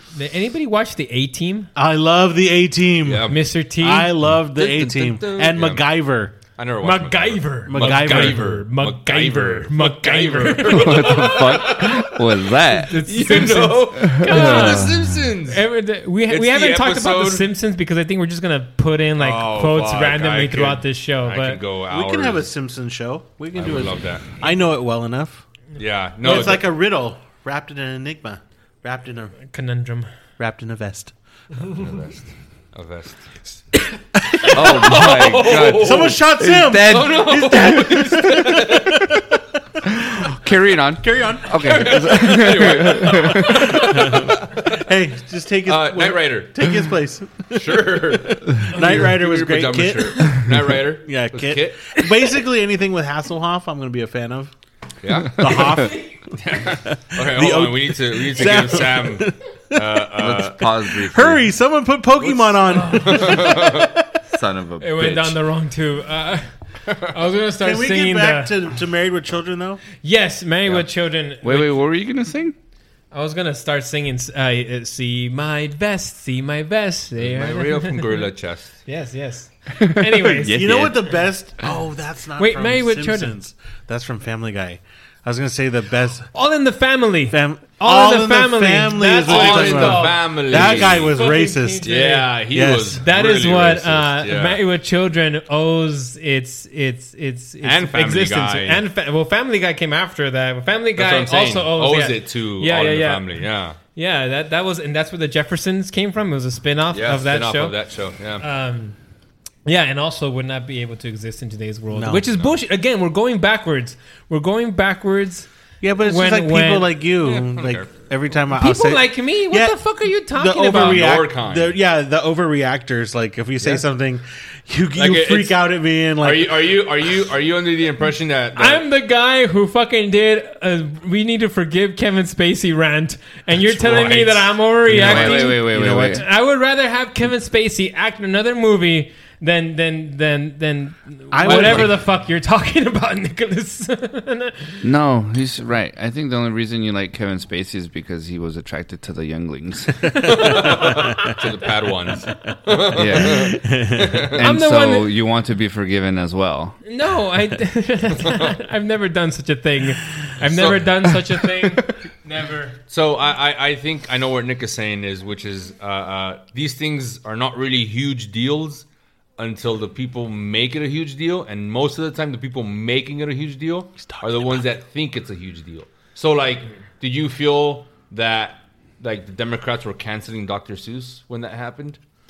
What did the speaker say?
Did anybody watch the A Team? I love the A Team. Yeah. Mr. T. I love the A Dun, dun, dun, Team dun. and Yeah. MacGyver. I never watched MacGyver. MacGyver. MacGyver. MacGyver. What the fuck was that? You know, It's The Simpsons. Every day- we It's we the haven't talked about the episode- Simpsons because I think we're just gonna put in like Oh, quotes fuck, randomly I throughout could- this show. I but could go hours. We can have a Simpson show. We can I do would it. love that. I know it well enough. Yeah, no, it's like a riddle wrapped in an enigma, wrapped in a conundrum. wrapped in a vest. a vest. Oh my god. Someone shot Sim. Dead. Carry it on. Carry on. Okay. Hey, just take his Uh, wait, Knight Rider, Take his place. sure. Knight Rider was Your great. pajama Kit. shirt. Knight Rider, Yeah, Was Kit. Basically anything with Hasselhoff, I'm going to be a fan of. Yeah, The Hoff. Okay, hold on. We need to we need to give Sam. Uh, uh, Let's pause briefly. Hurry! Someone put Pokemon on. Son of a It went bitch. down the wrong tube. Uh, I was gonna start Can we singing get back the to, to Married with Children though? yes, married with children. Wait, wait, what were you gonna sing? I was gonna start singing. Uh, uh, see my vest, see my vest. There, my reel from Gorilla Chest. Yes, yes. Anyways, Yes, you know yes. what the best? Oh, that's not Wait, From Married with Simpsons. Children. That's from Family Guy. I was gonna say the best. all in the family. Fam- All in the Family. is That's what what you're All talking in about. the Family. That guy was Fucking racist. King Yeah, he Yes. was. That is really what racist, uh, yeah. Married with Children owes its its its, its And Family existence Guy. and fa- well, Family Guy came after that. Family That's Guy what I'm saying. also owes, yeah. it to yeah All yeah in the yeah Family. Yeah, yeah that that was and that's where the Jeffersons came from. It was a spin off yeah. of that spin-off show. Of that show. Yeah. Um, yeah, and also would not be able to exist in today's world, No. which is bullshit. Again, we're going backwards. We're going backwards. Yeah, but it's When- just like people when- like you. okay. like every time I I'll People say, like me. What Yeah, the fuck are you the talking about? Your overreact. kind. The, yeah, the overreactors. Like if we say something, you Like, you it- freak it's- out at me and are like you are you are you are you under the impression that, that I'm the guy who fucking did. uh we need to forgive Kevin Spacey rant, and you're telling me right. that I'm overreacting. Wait, wait, wait, wait, You know wait, what? wait. I would rather have Kevin Spacey act in another movie than than than than I would whatever like- the fuck you're talking about, Nicholas. No, he's right. I think the only reason you like Kevin Spacey is because he was attracted to the younglings. to the Padawans? yeah, and the one so that- you want to be forgiven as well. No, I, I've never done such a thing. I've never done such a thing. Never. So I, I I think I know what Nick is saying is, which is uh, uh, these things are not really huge deals until the people make it a huge deal, and most of the time the people making it a huge deal are the ones that think it's a huge deal. So like, did you feel that like the Democrats were canceling Dr. Seuss when that happened?